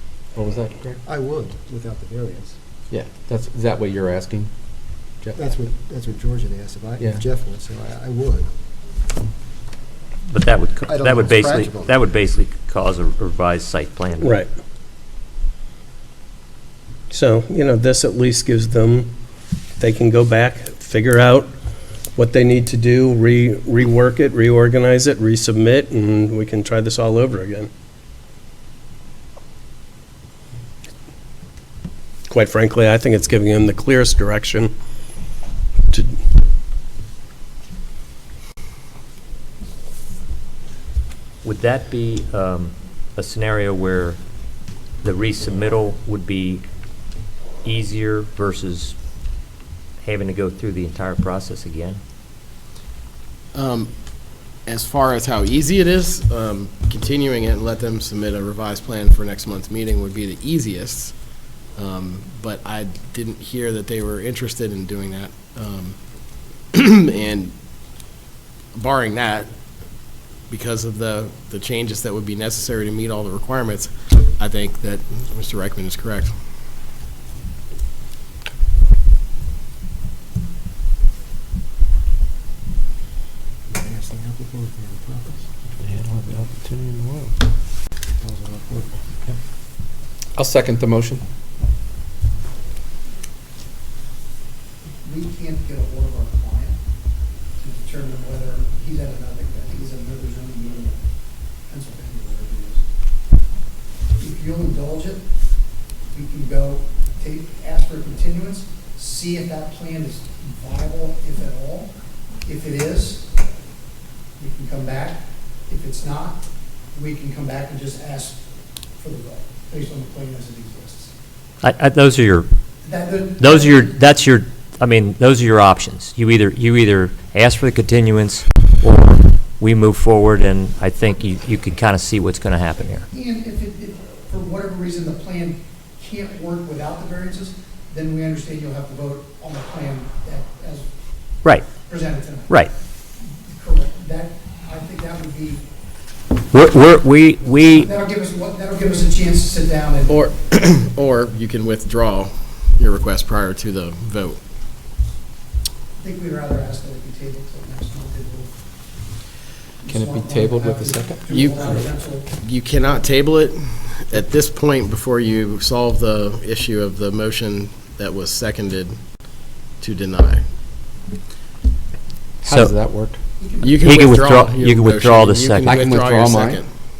What was that, Greg? I would, without the variance. Yeah, that's, is that what you're asking? Jeff? That's what, that's what George had asked, if I, Yeah. if Jeff would, so I, I would. But that would, I co- don't that know would if it's basically, practical. that would basically cause a revised site plan. Right. So, you know, this at least gives them, they can go back, figure out what they need to do, re, rework it, reorganize it, resubmit, and we can try this all over again. Quite frankly, I think it's giving them the clearest direction to, Would that be um, a scenario where the resubmittal would be easier versus having to go through the entire process again? Um, As far as how easy it is, um, continuing it and let them submit a revised plan for next month's meeting would be the easiest. Um, But I didn't hear that they were interested in doing that. Um, And barring that, because of the, the changes that would be necessary to meet all the requirements, I think that Mr. Reichman is correct. I asked the applicant if they had a problem. That was all I would. I'll second the motion. we can't get a hold of our client to determine whether he's at another, I think he's at another zoning meeting in Pennsylvania, whatever it is. If you'll indulge it, we can go take, ask for a continuance, see if that plan is viable, if at all. If it is, we can come back. If it's not, we can come back and just ask for the vote based on the plan as it exists. I- I- Those are your, That- that- those are your, that's your, I mean, those are your options. You either, you either ask for the continuance, or we move forward, and I think you you can kind of see what's going to happen here. And if it, if, for whatever reason, the plan can't work without the variances, then we understand you'll have to vote on the plan that, as Right, presented tonight. right. Correct. That, I think that would be, We're- we're- We, we, that'll give us, what that'll give us a chance to sit down and. Or, or you can withdraw your request prior to the vote. I think we'd rather ask that it be tabled till next month. It will- Can it be tabled with a second? You- Allow council- you cannot table it at this point before you solve the issue of the motion that was seconded to deny. So- How does that work? You can He can withdraw. withdraw- your you can withdraw the motion. You second. I can your withdraw mine. second.